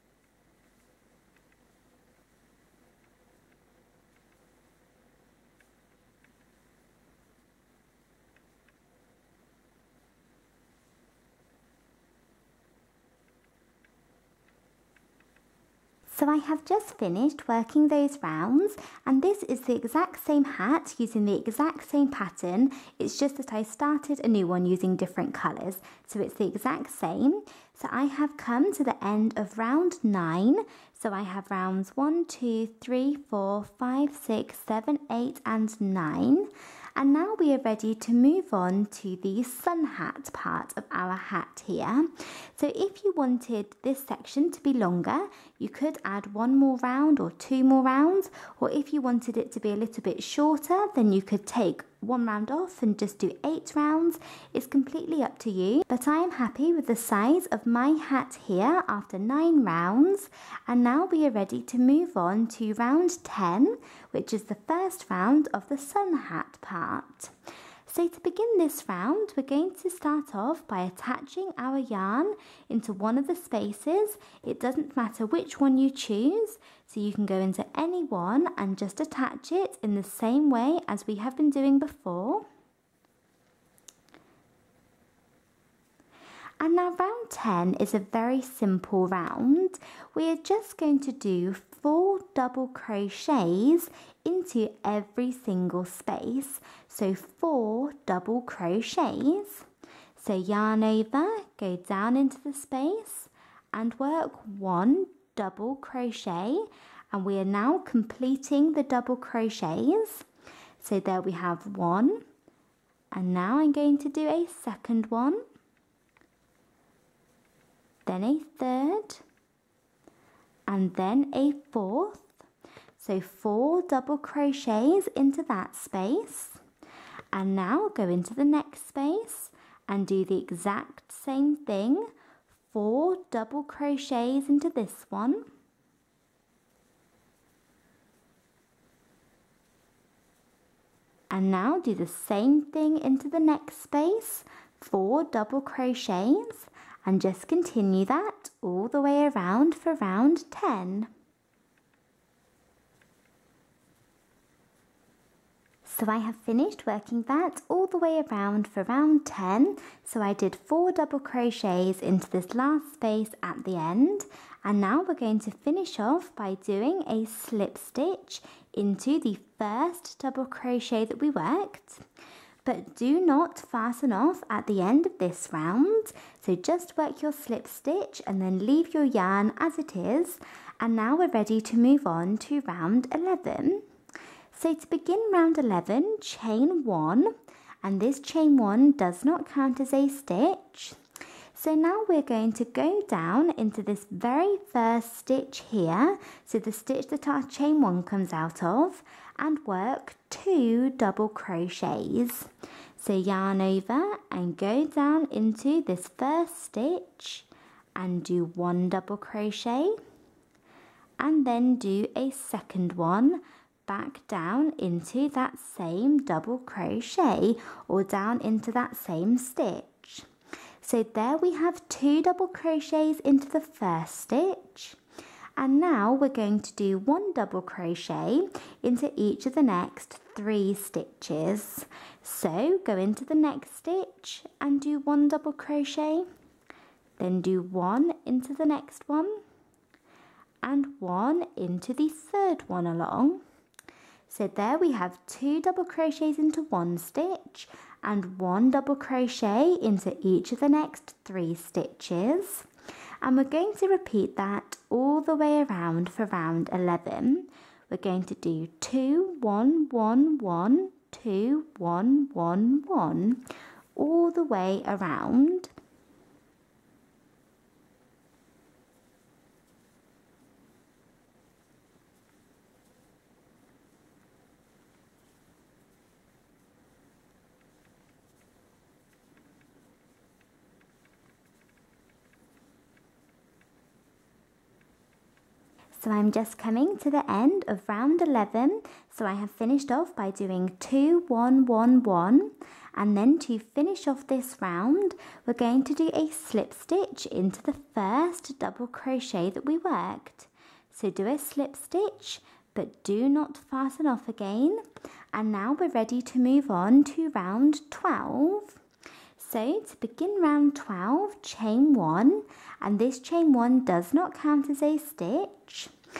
So I have just finished working those rounds and this is the exact same hat using the exact same pattern. It's just that I started a new one using different colours. So it's the exact same. So I have come to the end of round nine. So I have rounds one, two, three, four, five, six, seven, eight and nine. And now we are ready to move on to the sun hat part of our hat here. So if you wanted this section to be longer, you could add one more round or two more rounds. Or if you wanted it to be a little bit shorter, then you could take one round off and just do eight rounds. It's completely up to you, but I am happy with the size of my hat here after nine rounds. And now we are ready to move on to round 10, which is the first round of the sun hat part. So to begin this round, we're going to start off by attaching our yarn into one of the spaces. It doesn't matter which one you choose, so you can go into any one and just attach it in the same way as we have been doing before. And now round 10 is a very simple round. We are just going to do four double crochets into every single space. So four double crochets. So yarn over, go down into the space and work one double crochet and we are now completing the double crochets. So there we have one and now I'm going to do a second one, then a third and then a fourth. So four double crochets into that space. And now go into the next space and do the exact same thing. Four double crochets into this one. And now do the same thing into the next space. Four double crochets and just continue that all the way around for round 10. So I have finished working that all the way around for round 10. So I did four double crochets into this last space at the end. And now we're going to finish off by doing a slip stitch into the first double crochet that we worked but do not fasten off at the end of this round. So just work your slip stitch and then leave your yarn as it is. And now we're ready to move on to round 11. So to begin round 11, chain 1, and this chain 1 does not count as a stitch. So now we're going to go down into this very first stitch here, so the stitch that our chain 1 comes out of, and work two double crochets. So yarn over and go down into this first stitch and do one double crochet and then do a second one back down into that same double crochet or down into that same stitch. So there we have two double crochets into the first stitch and now we're going to do one double crochet into each of the next three stitches. So go into the next stitch and do one double crochet, then do one into the next one and one into the third one along. So there we have two double crochets into one stitch and one double crochet into each of the next three stitches. And we're going to repeat that all the way around for round 11 we're going to do 2 1 1 1 2 1 1 1 all the way around So I'm just coming to the end of round 11. So I have finished off by doing 2, 1, 1, 1. And then to finish off this round, we're going to do a slip stitch into the first double crochet that we worked. So do a slip stitch, but do not fasten off again. And now we're ready to move on to round 12. So to begin round 12, chain 1, and this chain 1 does not count as a stitch.